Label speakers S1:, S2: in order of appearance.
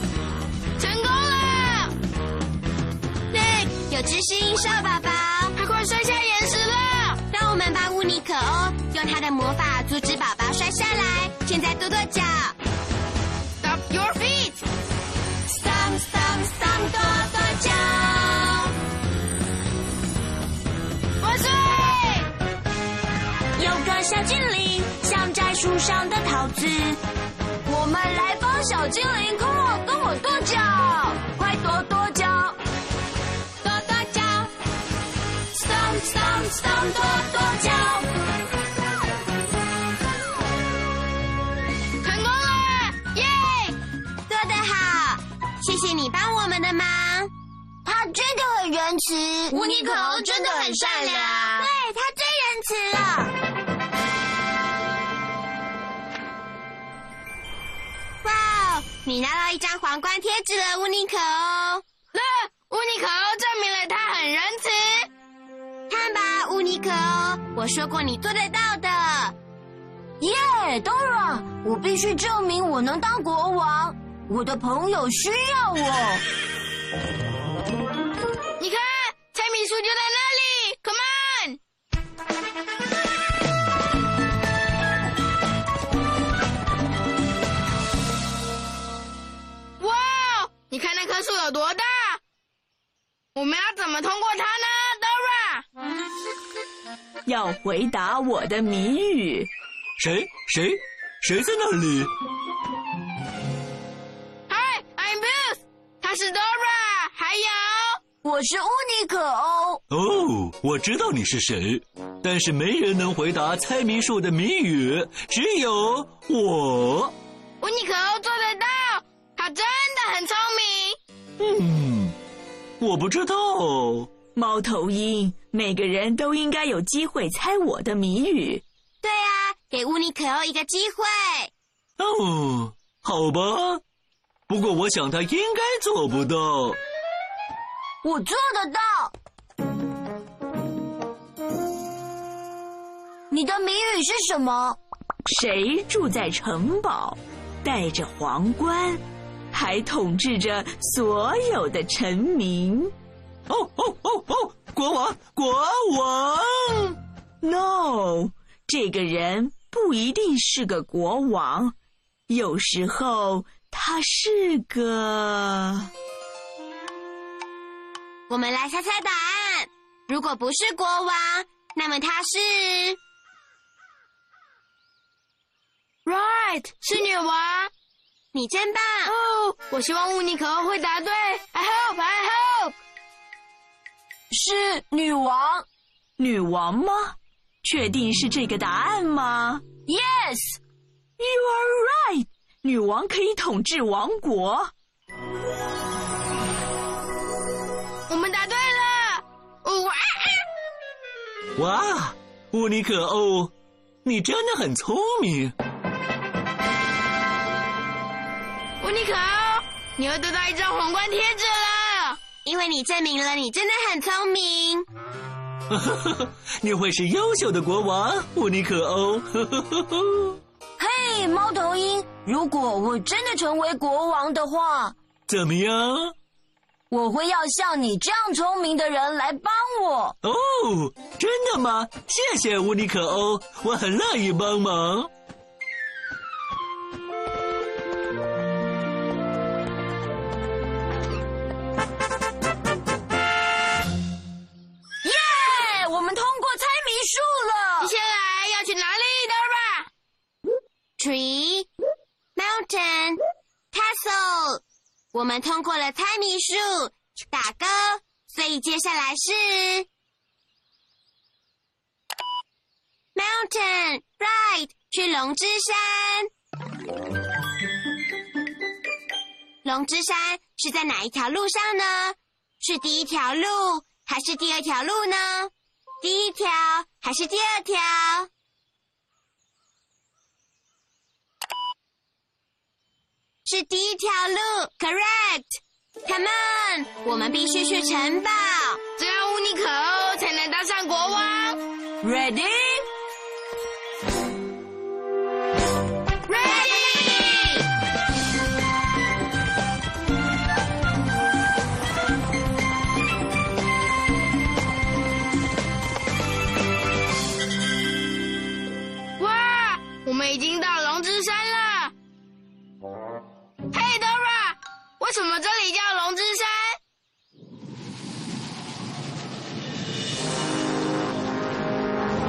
S1: 有知识音效宝宝，
S2: 他快摔下岩石了。
S1: 让我们帮乌尼可欧用他的魔法阻止宝宝摔下来。现在跺跺脚
S2: Stop your feet！，stomp
S1: stomp stomp，跺跺脚。
S2: 万岁！
S3: 有个小精灵想摘树上的桃子，我们来帮小精灵，Come on，跟我跺脚，
S1: stomp，跺跺脚。
S2: 成功了！耶！
S1: 做得好，谢谢你帮我们的忙。
S3: 他真的很仁慈，
S1: 乌尼可真的很善良
S3: 对他最仁慈了。
S1: 哇哦，你拿到一张皇冠贴纸了，乌尼可哦。
S2: 那乌尼可
S1: 可，我说过你做得到的。
S3: 耶、d o r a 我必须证明我能当国王。我的朋友需要我。
S2: 你看，猜谜树就在那里，Come on！哇，你看那棵树有多大？我们要怎么通过它
S4: 要回答我的谜语。
S5: 谁谁谁在那里
S2: ？Hi，I'm Booth，他是 Dora，还有
S3: 我是乌尼可欧。
S5: 哦，我知道你是谁，但是没人能回答猜谜树的谜语，只有我。
S2: 乌尼可欧做得到，他真的很聪明。
S5: 嗯，我不知道。
S4: 猫头鹰，每个人都应该有机会猜我的谜语。
S1: 对啊，给乌尼可欧一个机会。
S5: 哦，好吧，不过我想他应该做不到。
S3: 我做得到。你的谜语是什么？
S4: 谁住在城堡，戴着皇冠，还统治着所有的臣民？
S5: 哦哦哦哦！国王，国王
S4: ？No，这个人不一定是个国王，有时候他是个……
S1: 我们来猜猜答案。如果不是国王，那么他是。
S2: Right，是女王，
S1: 你真棒
S2: 哦！我希望乌尼可会答对。I hope，
S3: 是女王，
S4: 女王吗？确定是这个答案吗
S3: ？Yes，you
S4: are right。女王可以统治王国。
S2: 我们答对了！
S5: 哇，哇，乌尼可哦，你真的很聪明。
S2: 乌尼可，你要得到一张皇冠贴纸了，
S1: 因为你证明了你真的很聪明。
S5: 你会是优秀的国王，乌尼可欧。
S3: 嘿，猫头鹰，如果我真的成为国王的话，
S5: 怎么样？
S3: 我会要像你这样聪明的人来帮我。
S5: 哦，真的吗？谢谢乌尼可欧，我很乐意帮忙。
S1: 我们通过了猜谜数，打勾。所以接下来是 mountain, right。去龙之山。龙之山是在哪一条路上呢？是第一条路还是第二条路呢？第一条还是第二条？是第一条路，correct。Come on，我们必须去城堡，
S2: 只有乌尼可欧才能当上国王。
S3: Ready。
S2: 为什么这里叫龙之山？